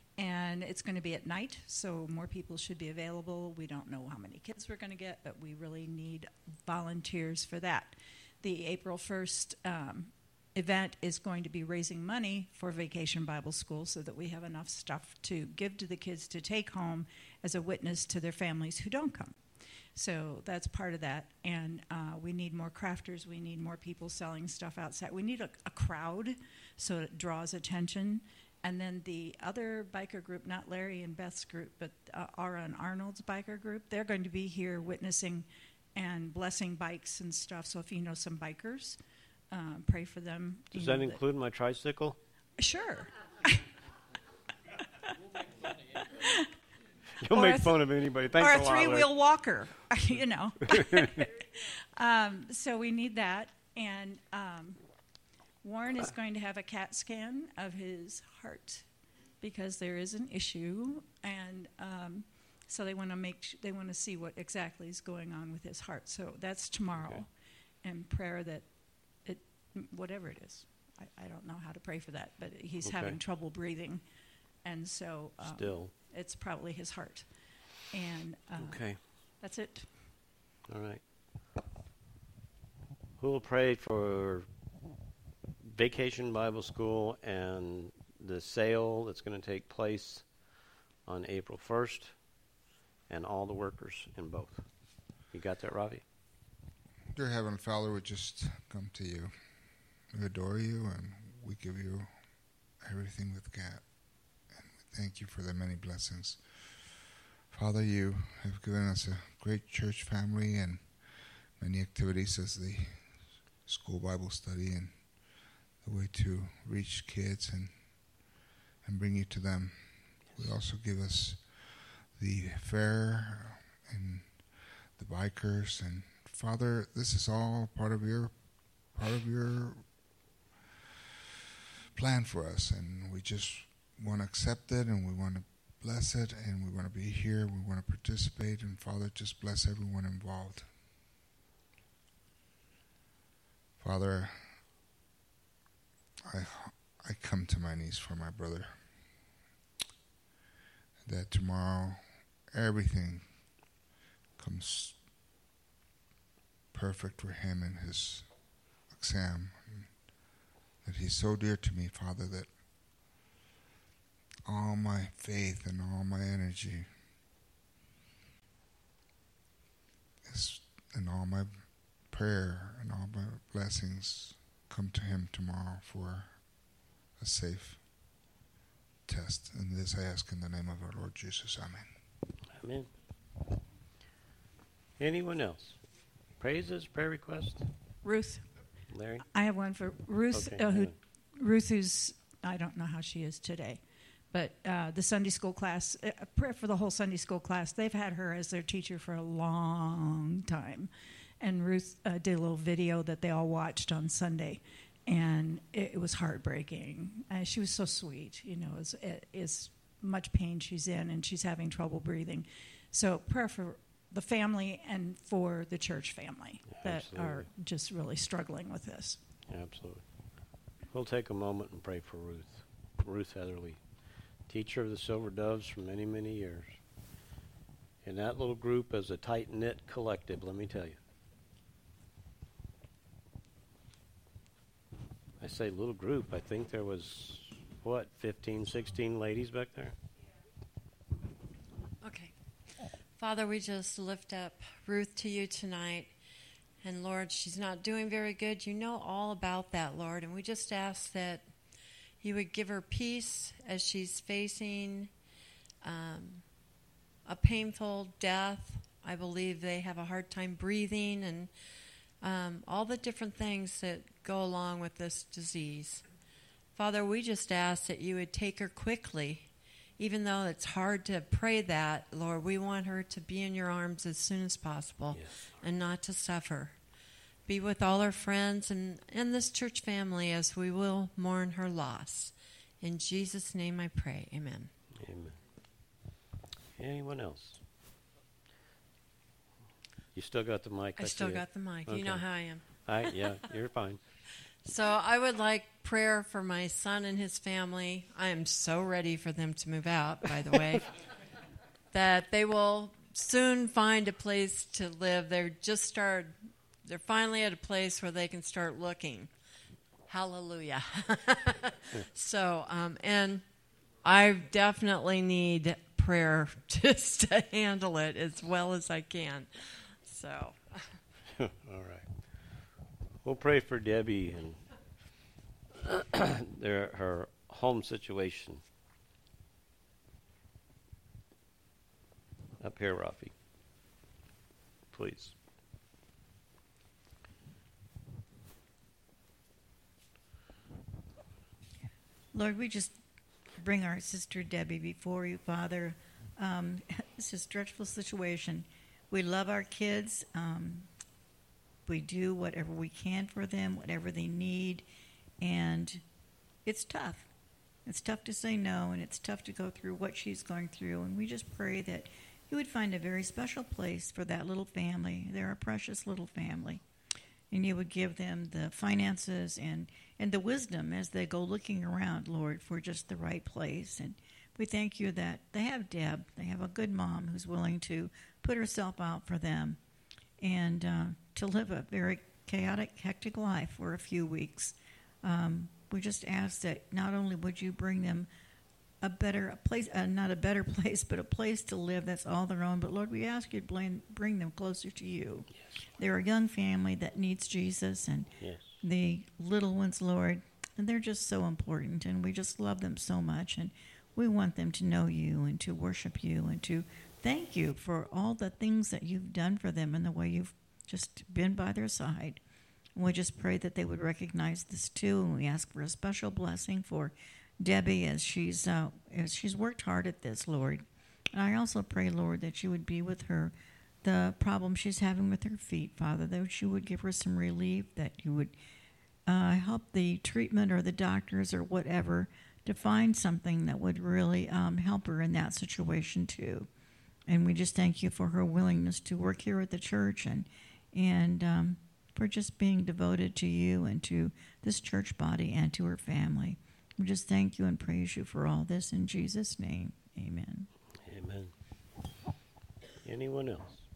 and it's going to be at night, so more people should be available. We don't know how many kids we're going to get, but we really need volunteers for that. The April 1st um, event is going to be raising money for Vacation Bible School so that we have enough stuff to give to the kids to take home as a witness to their families who don't come. So that's part of that. And uh, we need more crafters. We need more people selling stuff outside. We need a, a crowd so it draws attention. And then the other biker group, not Larry and Beth's group, but uh, Ara and Arnold's biker group, they're going to be here witnessing and blessing bikes and stuff. So if you know some bikers, um, pray for them. Does that include my tricycle? Sure. You'll Or make th- fun of anybody. Thanks or a a three-wheel walker, you know. um, so we need that. And um, Warren is going to have a CAT scan of his heart because there is an issue, and um, so they want to make sh- they want to see what exactly is going on with his heart. So that's tomorrow. Okay. and prayer that it, whatever it is, I, I don't know how to pray for that, but he's Okay. having trouble breathing, and so um, Still. it's probably his heart. And uh, Okay. that's it. All right. Who will pray for Vacation Bible School and the sale that's going to take place on April 1st and all the workers in both? You got that, Ravi? Dear Heavenly Father, we just come to you. We adore you and we give you everything we've got. And we thank you for the many blessings. Father, you have given us a great church family and many activities as the school Bible study and the way to reach kids and and bring you to them. We also give us the fair and the bikers and Father, this is all part of your part of your plan for us and we just want to accept it and we want to bless it and we want to be here, we want to participate and Father just bless everyone involved. Father, I I come to my knees for my brother. That tomorrow everything comes perfect for him in his exam. That he's so dear to me, Father, that all my faith and all my energy is, and all my prayer and all my blessings come to him tomorrow for a safe test. And this I ask in the name of our Lord Jesus. Amen. Amen. Anyone else? Praises, prayer requests? Ruth, Larry? I have one for Ruth, Okay, uh, who. Ruth, who's I don't know how she is today, but uh, the Sunday school class, uh, a prayer for the whole Sunday school class. They've had her as their teacher for a long time, and Ruth uh, did a little video that they all watched on Sunday, and it, it was heartbreaking. Uh, she was so sweet, you know, as is much pain she's in, and she's having trouble breathing. So prayer for the family and for the church family that are just really struggling with this. Absolutely. We'll take a moment and pray for Ruth. Ruth Heatherly, teacher of the Silver Doves for many, many years. And that little group is a tight knit collective, let me tell you. I say little group, I think there was, what, 15, 16 ladies back there? Okay. Father, we just lift up Ruth to you tonight. And Lord, she's not doing very good. You know all about that, Lord. And we just ask that you would give her peace as she's facing um, a painful death. I believe they have a hard time breathing and um, all the different things that go along with this disease. Father, we just ask that you would take her quickly even though it's hard to pray that, Lord, we want her to be in your arms as soon as possible Yes. and not to suffer. Be with all her friends and, and this church family as we will mourn her loss. In Jesus' name I pray. Amen. Amen. Anyone else? You still got the mic? I see still it. got the mic. You know how I am. I, yeah, you're fine. So I would like prayer for my son and his family. I am so ready for them to move out, by the way. that they will soon find a place to live. They're just start they're finally at a place where they can start looking. Hallelujah. so um, and I definitely need prayer just to handle it as well as I can. So All right. We'll pray for Debbie and their her home situation. Up here, Rafi. Please. Lord, we just bring our sister Debbie before you, Father. Um, it's a stressful situation. We love our kids. Um, we do whatever we can for them, whatever they need, and it's tough. It's tough to say no, and it's tough to go through what she's going through. And we just pray that you would find a very special place for that little family. They're a precious little family. and you would give them the finances and, and the wisdom as they go looking around, Lord, for just the right place. And we thank you that they have Deb. They have a good mom who's willing to put herself out for them and uh, to live a very chaotic, hectic life for a few weeks. Um, we just ask that not only would you bring them a better a place, uh, not a better place, but a place to live that's all their own. But Lord, we ask you to bring, bring them closer to you. Yes. They're a young family that needs Jesus, and Yes. the little ones, Lord, and they're just so important, and we just love them so much, and we want them to know you and to worship you and to thank you for all the things that you've done for them and the way you've just been by their side. And we just pray that they would recognize this too, and we ask for a special blessing for Debbie as she's uh, as she's worked hard at this, Lord. And I also pray, Lord, that you would be with her, the problem she's having with her feet, Father, that you would give her some relief, that you would uh, help the treatment or the doctors or whatever to find something that would really um, help her in that situation too. And we just thank you for her willingness to work here at the church and and um, for just being devoted to you and to this church body and to her family. We just thank you and praise you for all this in Jesus' name. Amen. Amen. Anyone else?